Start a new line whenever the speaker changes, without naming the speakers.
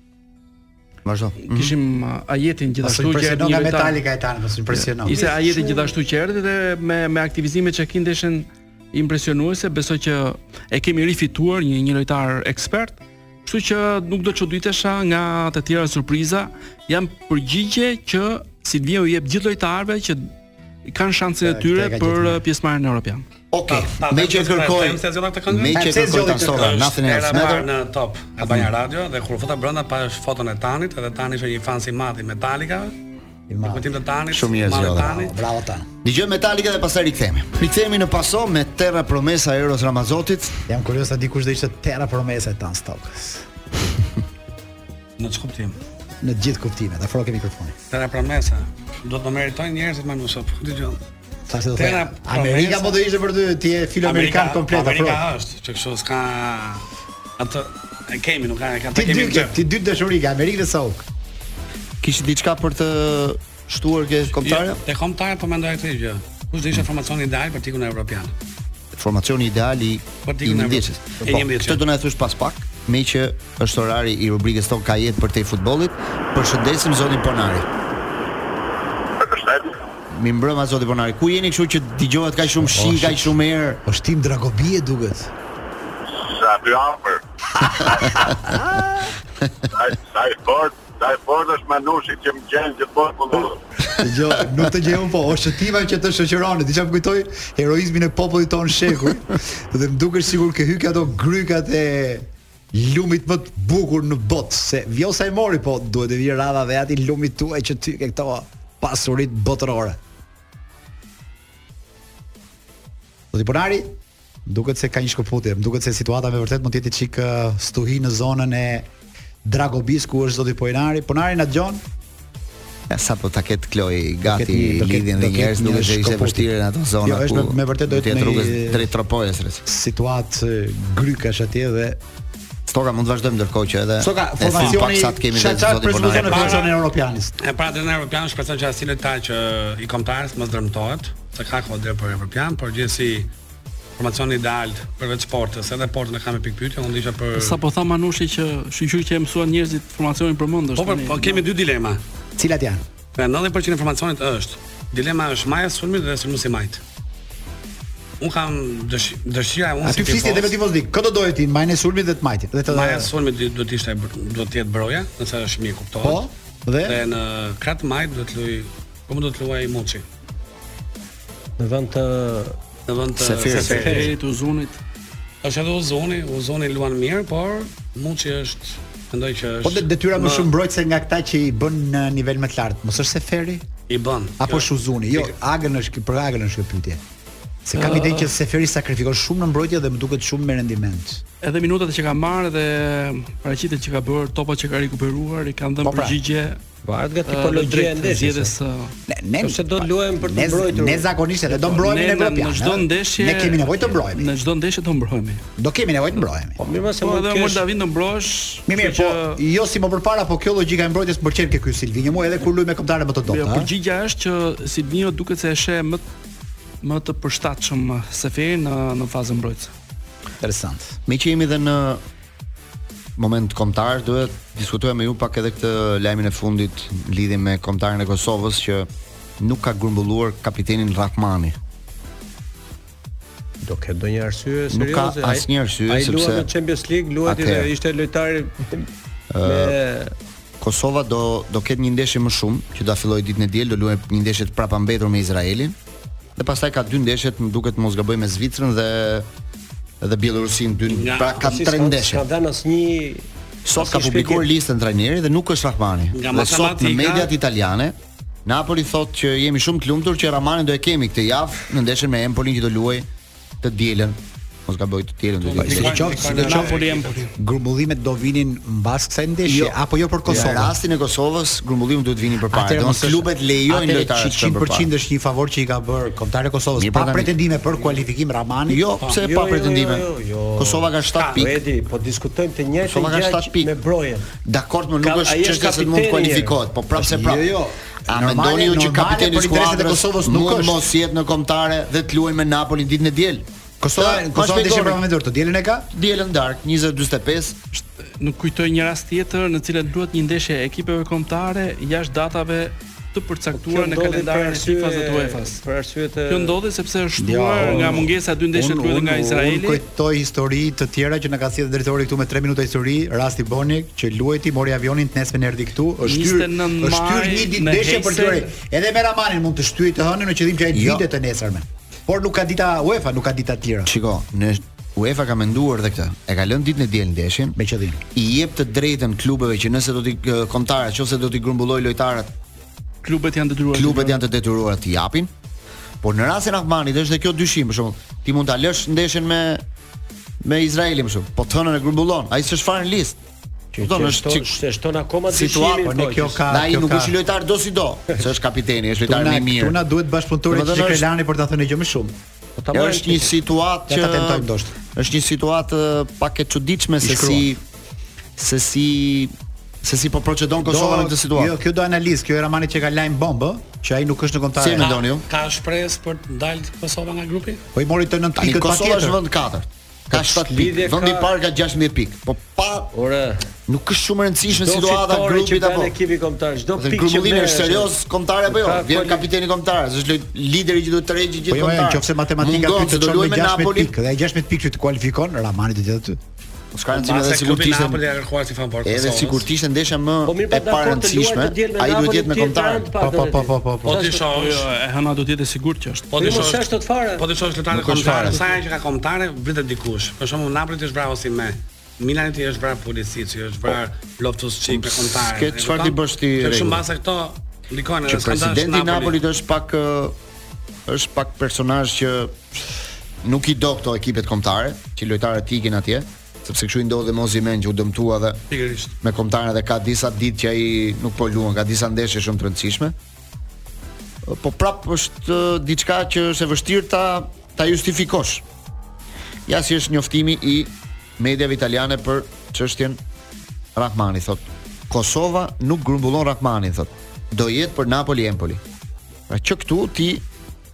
Mhm.
Vazhdo.
kishim uh, Ajetin
Ashtu
gjithashtu që
impresionon
një
nga
lojtar-
Metallica e tani, mos impresionon.
Ishte ajeti gjithashtu që erdhi dhe me me aktivizime që kin ndeshën impresionuese, besoj që e kemi rifituar një një lojtar ekspert, kështu që nuk do të çuditesha nga të tjera surpriza, jam përgjigje që Silvio i jep gjithë lojtarëve që kanë shansin e
Te-
tyre
te ka
për
gjithmonë.
uh, pjesëmarrjen në European.
Okej.
Ta- ta-
Me që e
ta-
kërkoj.
them se zgjodha këtë këngë?
Me që
Ta-
e
pse
kërkoj
zgjodhi
tan
këtë
sora,
Është
nothing else
era e parë
matter.
në top Albania Radio dhe kur u futa brenda pa foton e Tanit edhe Tani është një fan si madh i Metallica. I
madh.
Kutim të Tanit.
Shumë njerëz
madh i
zgjodha.
Tanit.
Bravo ta.
Dëgjojmë Metallica dhe pastaj rikthehemi. Rikthehemi në paso me Terra Promesa e Eros Ramazotit.
Jam kurioz sa dikush do ishte tera promesa e tan stokës.
Në çfarë kuptim?
Në të gjithë kuptimet, afro ke mikrofonin.
Tëra promesa. Do të meritojnë njerëzit me nusop. Dëgjoj.
Thashë do
Tera
thotë. Amerika
promesa.
po do ishte për ty, ti je filo amerikan komplet afro.
Amerika është, që kështu s'ka atë e kemi, nuk ka e ka
Ti dy
kemi.
ke,
këtë.
ti dy dashuri ke Amerikë dhe Sauk.
Kishte diçka për të shtuar ke kombëtare?
Jo, Te kombëtare po mendoj këtë gjë. Kush do ishte formacioni ideal për tikun evropian?
Formacioni ideal i
Për
i
tikun e
ndjeqës.
Evropës. E
Po,
njëmbëdhjetë.
këtë do na e thosh pas pak, me që është orari i rubrikës tonë ka jetë për te futbollit, përshëndesim zonin Ponari. Mi mbrëma zoti Ponari. Ku jeni kështu që dëgjohet kaq shumë shi, kaq shumë herë?
Është tim Po Dragobie duket.
Sa dy afër. Sa sa i fort, sa i fort është Manushi që më gjen që po po.
Dgjoj, nuk të gjejon po, është shëtima që të shoqëroni. Diçka më kujtoi heroizmin e popullit ton shekuj. Dhe më duket sigur ke hyk ato grykat e lumit më të bukur në botë, se Vjosa i mori, po duhet të vi radha dhe ati lumit tuaj që ty ke këto pasurit botërore. Do ti ponari? Duket se ka një shkëputje, më duket se situata me vërtet mund të jetë çik ë, stuhi në zonën e Dragobis ku është zoti Ponari. Ponari na dëgjon?
Ja, sa po ta ketë Kloj
ketë një-
gati
do ketë-
lidhjen
do
dhe
ketë
njerëz
një
nuk është ishte
shkoput.
vështirë në ato zona
Jo, është me- me vërtet do jetë
jetë
një-
rrugës drejt tropojës rreth.
situatë e, grykash atje dhe
Stoka mund të vazhdojmë ndërkohë që edhe
Stoka,
e
formacioni
thumë pak sa të kemi
çat-
dhe
çat
zotin
prezanton
Ponari.
në formacionin europianist.
E para trajneri evropian shpresoj që asile ta që i kombëtarës mos dërmtohet, se ka kohë deri për evropian, por gjithsesi formacioni ideal përveç portës, edhe portën e kam me pikë pyetje, unë isha për
Sa po tha Manushi që shqyqyr që e mësuan njerëzit formacionin për mendësh.
Po, po, po kemi dy dilema.
Cilat janë?
Pra 90% e informacionit është dilema është maja e sulmit dhe sulmuesi majt. Un kam dësh- dëshira unë
Aty flisni edhe me
tifoz,
tifozdik. Kë do dohet ti, majën e sulmit dhe të majtit. Dhe të
Maja e sulmit do të ishte do të jetë broja, nëse është mirë kuptohet.
Po, dhe?
dhe në krat majt do të luaj, komo do të luaj Moçi.
Në vend të
Në vend të
Seferit.
Seferit.
Seferit, Uzunit.
Është edhe Ozoni, Ozoni luan mirë, por Muçi është mendoj që është
Po det detyra më
në-
shumë mbrojtëse nga këta që i bën në nivel më të lartë. Mos është se Feri
i bën.
apo Shuzuni. Jo, Agën është për Agën është kjo pyetje. Se kam idenë që Seferi sakrifikon shumë në mbrojtje dhe më duket shumë me rendiment.
Edhe minutat që ka marrë dhe paraqitet që ka bërë, topat që ka rikuperuar, i kanë dhënë
Po, pra.
përgjigje.
varet nga
ë, në
tipologjia e
drejtë
ndeshjes.
zgjedhjes, uh, ë,
Ne ne
Ose do të luajmë për të
ne-
mbrojtur.
Ne zakonisht edhe do mbrojmë
ne-
në Evropë.
Në çdo ndeshje
ne kemi nevojë të mbrojmë.
Në çdo ndeshje do mbrohemi.
Do kemi nevojë të mbrojmë.
Po mirë më se
Po
mund
edhe
të kesh.
Moldavi do mbrohesh.
Mi mirë,
kështu
po
që-
jo si më përpara, po kjo logjika e mbrojtjes më pëlqen ke ky Silvinjo, mua edhe kur luaj me kombëtare më të dobët.
Jo,
ha?
përgjigja është që Silvinho duket se e sheh më më të përshtatshëm Seferin në në fazën mbrojtëse.
Interesant.
Me që jemi edhe në moment kombëtar, duhet diskutojmë me ju pak edhe këtë lajmin e fundit në lidhje me kombëtarin e Kosovës që nuk ka grumbulluar kapitenin Rahmani.
Do ketë ndonjë arsye serioze.
Nuk ka
Ai-
asnjë arsye,
ai luan
sepse-
në Champions League, luajti dhe
Atëherë.
ishte lojtari me
Kosova do do ketë një ndeshje më shumë që do filloj ditën e diel, do luajë një ndeshje të prapambetur me Izraelin. Dhe pastaj ka dy ndeshje, më duket mos gaboj me Zvicrën dhe edhe Bielorusin dy
Nga-
pra ka
si
tre
s'ka-
ndeshje.
S'ka dhënë asnjë
Sot ka
asnjë
publikuar
shpjegim.
listën trajneri dhe nuk është Rahmani.
Nga
Dhe sot në
matematika-
mediat italiane Napoli thotë që jemi shumë të lumtur që Rahmanin do e kemi këtë javë në ndeshjen me Empolin që do luaj të dielën. Mos gaboj të dielën do
Po, Si
luaj.
do qoftë, si do qoftë,
Napoli Empoli.
grumbullimet do vinin mbas kësaj ndeshje apo jo për
Në
Kosovën.
rastin e Kosovës, grumbullimin duhet vinin përpara.
Atëherë
Do
mos
të
është-
klubet lejojnë
atëherë
lojtarët të
100% është një favor që i ka bërë kombëtare Kosovës
Mirë,
pa
po tani-
pretendime për kualifikim Ramani.
Jo, pse
jo,
pa
jo,
pretendime.
jo, jo, jo.
Kosova ka 7
Ka,
pikë.
Edi, po diskutojmë të njëjtën
Kosova ka
gjë
shtat
që-
pikë.
me brojen.
Dakord, më nuk
Ka-
është
ai është
çështja se mund
kapiteni
të kualifikohet, po prapë se prapë.
Jo, jo.
A
Normale-
mendoni ju që
normale
kapiteni
për
i
intereset e
skuadrës
Kosovës nuk
mund
është.
mos jetë në kombëtare dhe të luajë me Napolin ditën e diel?
Kosova,
Ta-
Kosova
ma
ndeshje
shpjegoni.
para me dorë, të dielën e ka?
Dielën dark 20-45
Nuk kujtoj një rast tjetër në cilën luhet një ndeshje e ekipeve kombëtare jashtë datave të përcaktuara në kalendarin e FIFA-s dhe të UEFA-s.
Për arsye të
Kjo ndodhi sepse është shtuar
unë-
nga mungesa e dy ndeshjeve të luajta nga
Unë
Izraeli.
kujtoj histori të tjera që na ka sjellë drejtori këtu me 3 minuta histori, rasti Boni që luajti mori avionin të nesër erdhi këtu, është hyrë
29
është hyrë
maj
një ditë
në
ndeshje për
Heysel.
tyre. Edhe me Ramanin mund të shtyjë të hënën me qëllim që ai
Jo.
ditë të nesërme. Por nuk ka dita UEFA, nuk ka dita të tjera.
Shiko, në UEFA ka menduar dhe këtë. E ka lënë ditën e diel ndeshin.
Me qëllim.
I jep të drejtën klubeve që nëse do t'i eh, kombëtare, nëse do t'i grumbulloj lojtarët,
Klubet janë
Po,
detyruar.
klubet janë të detyruar t'i japin. Por në rastin e Ahmanit është dhe kjo dyshim, për shembull, ti mund ta lësh ndeshjen me me Izraelin për shembull, po të hënën e grumbullon, ai s'është fare në listë. Kupton, është
shton-
çik-
shte- shton akoma
situatë,
dyshimin.
po, ne
po,
kjo
që-
ka-
Dhe ai nuk
ka-
është lojtar do si do, se është kapiteni, është
Këtu
lojtar
na-
më i mirë.
këtu na duhet bashkëpunëtorit
Domethënë
që
është-
Krelani për ta thënë gjë më shumë.
Po ta
Ja,
marrim
është një
pikë.
situatë
Ja
që
ta tentojmë ndoshta.
Është një situatë eh, pak e çuditshme
I
se si se si se si po procedon Kosova në këtë situatë.
Jo, kjo do analizë, kjo e Ramani që ka lajm bombë, që ai nuk është në kontar.
Si e mendoni ju?
Ka shpresë për të dalë Kosova nga grupi?
Po i mori të nën
Tani
pikët
Kosova është
patjetër.
vend katërt. Ka 7
lidhje
pikë. Vendi i
ka-
parë ka 16 pikë. Po pa
Ore.
nuk është shumë e rëndësishme
çdo
situata e
fitore që
grupit
bën
apo.
Ekipi kombëtar, çdo
Dhe
pikë që
grumbullimi
merr
është serioz kombëtar apo jo?
Ka
Vjen
kuali-
kapiteni kombëtar, është loj- lideri që duhet të rregjë
Po
gjithë
jo,
kombëtar.
nëse matematika
Mungon,
pyet
se
të
do
çon me
luajmë me
16
Napoli.
pikë, dhe ai 16 pikë që të kualifikon, Ramani do të jetë aty.
Po s'ka rëndësi
Pas
edhe
e
sikur
klubi
ishte
Napoli e kërkuar si favor
edhe
Kosovës.
sikur ishte ndeshja më
Po mirë, po
e
dakord të luajë
parandësishme,
të diel me
ai duhet
Napoli,
të jetë me
tjetër
kombëtar.
anë
Po
të
po po po po. po.
Po ti shohësh,
Jo, e hëna do të jetë e sigurt që është.
po ti
Po mos
shohësh.
është të fare.
Po ti shohësh lojtarë
Nuk është
kombëtarë,
fare.
sa herë që ka kombëtare vritet dikush. Për shembull Napoli ti është vrarë si me Milani ti është vrarë Pulisic, ti është vrarë Loftus Cheek me kombëtare.
s'ke çfarë ti bësh ti,
Kjo
Regu.
shumë mbase këto ndikojnë
që
edhe skandal
presidenti i
Napoli.
Napolit është pak ë, është pak personazh që nuk i do këto ekipet kombëtare, që lojtarët ikin atje, sepse kështu i ndodhi me Osimhen që u dëmtua dhe
Pikërisht.
me kombëtarën dhe ka disa ditë që ai nuk po luan, ka disa ndeshje shumë të rëndësishme. Po prap është ë, diçka që është e vështirë ta ta justifikosh. Ja si është njoftimi i mediave italiane për çështjen Rahmani thot. Kosova nuk grumbullon Rahmani thot. Do jetë për Napoli Empoli. Pra që këtu ti